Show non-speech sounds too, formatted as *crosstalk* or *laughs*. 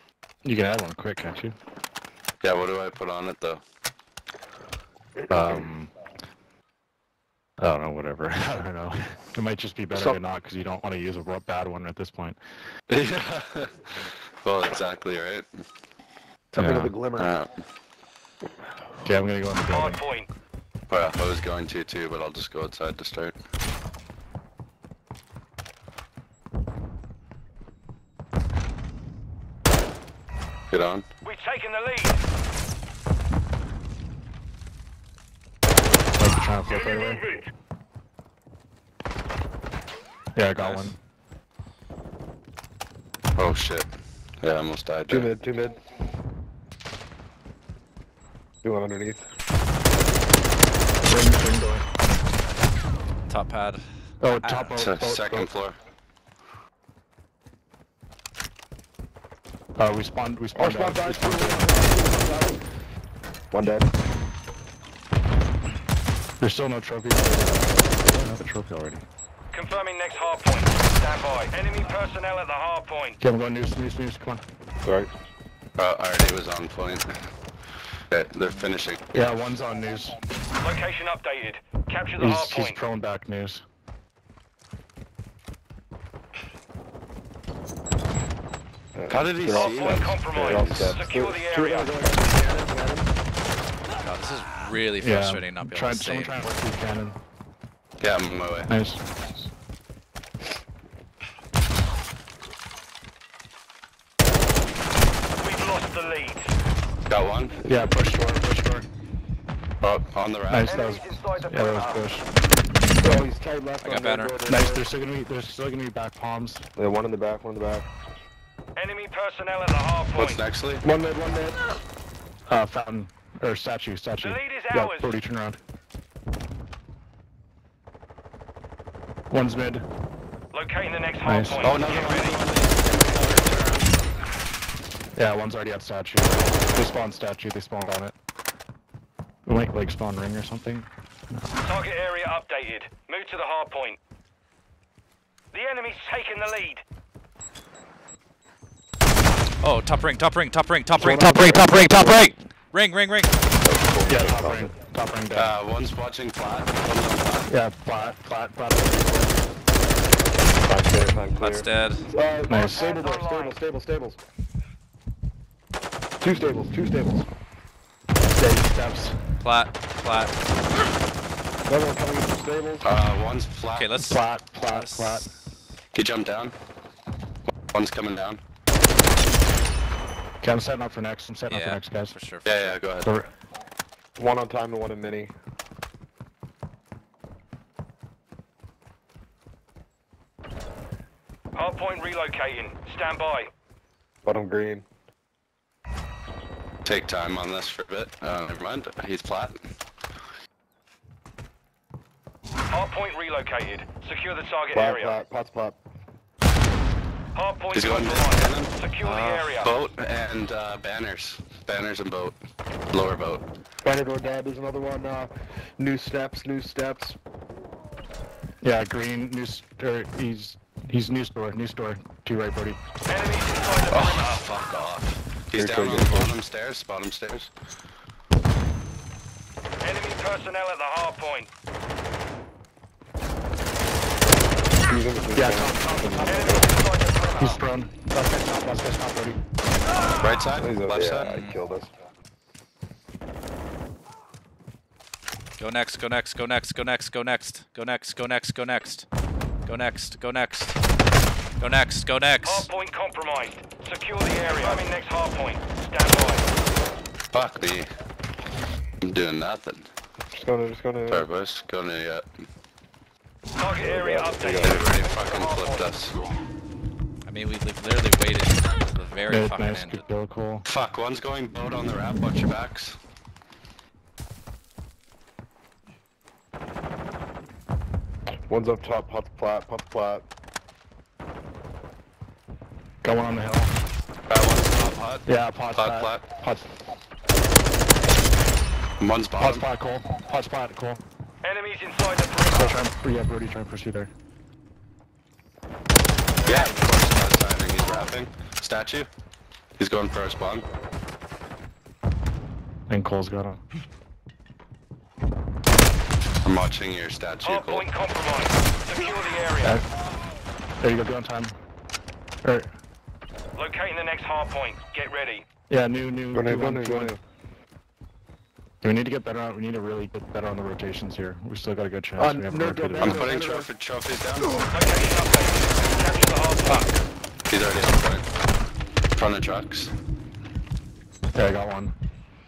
You can add one quick, can't you? Yeah, what do I put on it though? Um, I don't know, whatever. *laughs* I don't know. It might just be better So- than not because you don't want to use a bad one at this point. yeah. *laughs* well, exactly right. Something Yeah. with a glimmer. Uh, Okay, I'm gonna go in the Hard building. point. well, I was going to too, but I'll just go outside to start. Get on. We've taken the lead. Like you're trying to flip right away. Yeah, I got Nice. one. Oh shit. Yeah, I almost died Two there. mid, two mid. Do one underneath. Ring, ring door. Top pad. Oh, top boat, Se- boat, second boat. floor. Uh, we spawned, we spawned spawn out. We died. spawned out. One dead. There's still no trophy. Another trophy already. Confirming next hard point. Stand by. Enemy personnel at the hard point. Okay, I'm going news, news, news. Come on. Sorry. Uh, I already was on point. *laughs* Okay, they're finishing. Yeah, one's on news. Location updated. Capture the hard He's, he's point. prone back news. How did he They're see Hard us? They're all compromised. dead. Secure the area. guys going to cannon, cannon. God, this is really Yeah, frustrating not being trying, able to someone see. trying to work through cannon. Yeah, I'm on my way. Nice. We've lost the lead. Got one. Yeah, push door, push door. Oh, on the right. Nice, that was, Enemies inside the yeah, that was push. Oh, he's tight left. I got on banner. red door. Nice, there's still gonna be, there's still gonna be back palms. Yeah, one in the back, one in the back. Enemy personnel at the hard What's point. nextly? One mid, one mid. Uh, fountain, or statue, statue. The lead is yeah, ours. Brody, turn around. One's mid. Locating the next hard Nice. point. Oh, another Get one. Yeah, one's already at statue. They spawned statue, they spawned on it. We might like spawn ring or something. Target area updated. Move to the hard point. The enemy's taking the lead. Oh, top ring, top ring, top ring, top ring, top ring, top ring, top ring! Ring, ring, ring! Yeah, top ring, top ring down. Uh, one's watching flat. One's on flat. yeah, flat, flat, flat. Fine clear, fine clear. That's dead. Uh, Nice. Stable door, stable, stable, stables. Two stables, two stables. Steady steps. Plat, plat. Another one coming in from stables. Uh, one's flat. Okay, let's. Flat, flat, flat. He jumped down. One's coming down. Okay, I'm setting up for next. I'm setting up for next, guys. for sure. For Yeah, sure. yeah, go ahead. So, One on time and one in mini. Hard point relocating. Stand by. Bottom green. Take time on this for a bit. Uh, never mind. He's flat. Hard point relocated. Secure the target Flat, area. flat, pot spot. Hard point He's going compromised. cannon. Secure the Uh, area. Boat and uh, banners. Banners and boat. Lower boat. Banner door dead. There's another one. Uh, new steps, new steps. yeah, green, new, s- or he's, he's new store, new store. To your right, Brody. Enemies Oh, fuck off. He's Here, down on the bottom stairs. Bottom stairs. Enemy personnel at the hard point. He's in between Yeah, banners. top, top, top. Enemies inside the perimeter. He's prone. Last guy's top, last guy's top, Brody. Right side? He's over- Left yeah, side? he killed us. Go next, go next, go next, go next, go next, go next, go next, go next. Go next, go next. Go next, go Hard point compromised. Secure the area. Coming next hard point. Stand by. Fuck me. I'm doing nothing. Just gonna, just gonna. Sorry, boys. Going to uh, yet. Target area They updated. already fucking flipped us. I mean, we li- literally waited to the very Good, fucking nice, end. good kill, cool. Fuck, one's going boat on the ramp. Watch your backs. One's up top, pot flat, pot flat. Got one on the hill. Uh, one's top hot. Yeah, pot's Pot flat. flat. Pot's, One's pot's bottom. flat, cool. Pot's flat, cool. Enemies inside the Go perimeter. yeah, Brody, try and pursue there. Yeah, wrapping. Statue. He's going for our spawn. And Cole's got him. I'm watching your statue. Cole. point compromised. Secure the area. Yeah. There you go, go on time. Alright. Locating the next hard point. Get ready. Yeah, new, new. Go new, new go new, new go new. We need to get better on, we need to really get better on the rotations here. We still got a good chance. Uh, we have no, a go repeated. I'm one. putting trophy trophies down. Location updated. He's already on point. Front of trucks. Yeah, I got one.